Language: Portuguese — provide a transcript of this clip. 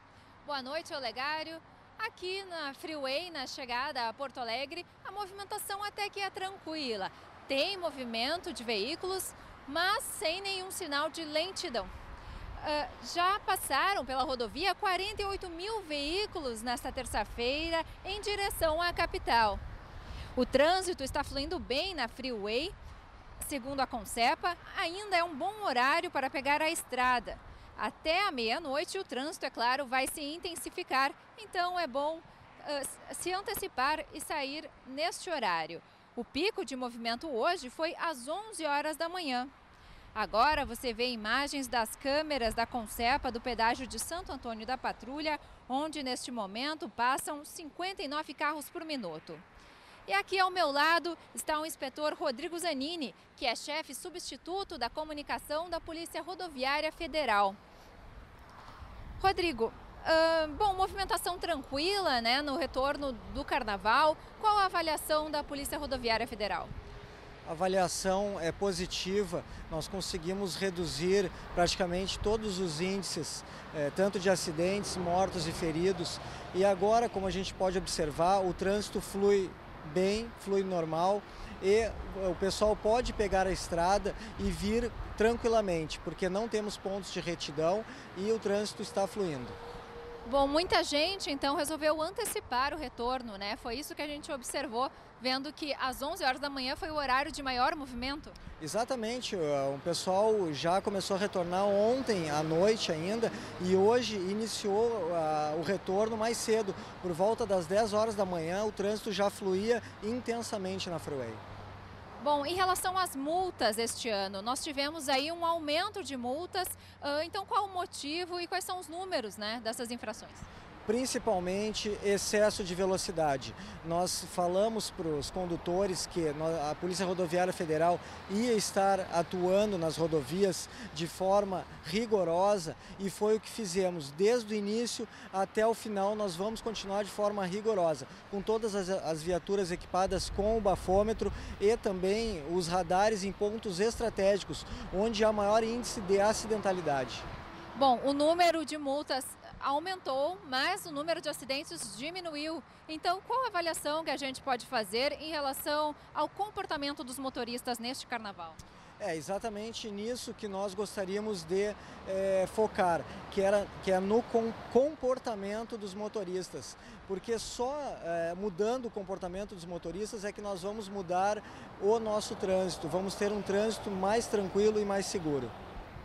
Boa noite, Olegário. Aqui na Freeway, na chegada a Porto Alegre, a movimentação até que é tranquila. Tem movimento de veículos, mas sem nenhum sinal de lentidão. Uh, já passaram pela rodovia 48 mil veículos nesta terça-feira em direção à capital. O trânsito está fluindo bem na Freeway. Segundo a Concepa, ainda é um bom horário para pegar a estrada. Até a meia-noite, o trânsito, é claro, vai se intensificar, então é bom uh, se antecipar e sair neste horário. O pico de movimento hoje foi às 11 horas da manhã. Agora você vê imagens das câmeras da Concepa do pedágio de Santo Antônio da Patrulha, onde neste momento passam 59 carros por minuto. E aqui ao meu lado está o inspetor Rodrigo Zanini, que é chefe substituto da comunicação da Polícia Rodoviária Federal. Rodrigo, bom, movimentação tranquila né, no retorno do carnaval. Qual a avaliação da Polícia Rodoviária Federal? Avaliação é positiva, nós conseguimos reduzir praticamente todos os índices, é, tanto de acidentes, mortos e feridos. E agora, como a gente pode observar, o trânsito flui bem, flui normal e o pessoal pode pegar a estrada e vir tranquilamente, porque não temos pontos de retidão e o trânsito está fluindo. Bom, muita gente então resolveu antecipar o retorno, né? Foi isso que a gente observou, vendo que às 11 horas da manhã foi o horário de maior movimento. Exatamente, o pessoal já começou a retornar ontem à noite ainda e hoje iniciou uh, o retorno mais cedo. Por volta das 10 horas da manhã, o trânsito já fluía intensamente na Freeway. Bom, em relação às multas este ano, nós tivemos aí um aumento de multas. Então, qual o motivo e quais são os números né, dessas infrações? Principalmente excesso de velocidade. Nós falamos para os condutores que a Polícia Rodoviária Federal ia estar atuando nas rodovias de forma rigorosa e foi o que fizemos. Desde o início até o final, nós vamos continuar de forma rigorosa, com todas as, as viaturas equipadas com o bafômetro e também os radares em pontos estratégicos, onde há maior índice de acidentalidade. Bom, o número de multas aumentou, mas o número de acidentes diminuiu. Então, qual a avaliação que a gente pode fazer em relação ao comportamento dos motoristas neste carnaval? É exatamente nisso que nós gostaríamos de é, focar, que, era, que é no com, comportamento dos motoristas. Porque só é, mudando o comportamento dos motoristas é que nós vamos mudar o nosso trânsito, vamos ter um trânsito mais tranquilo e mais seguro.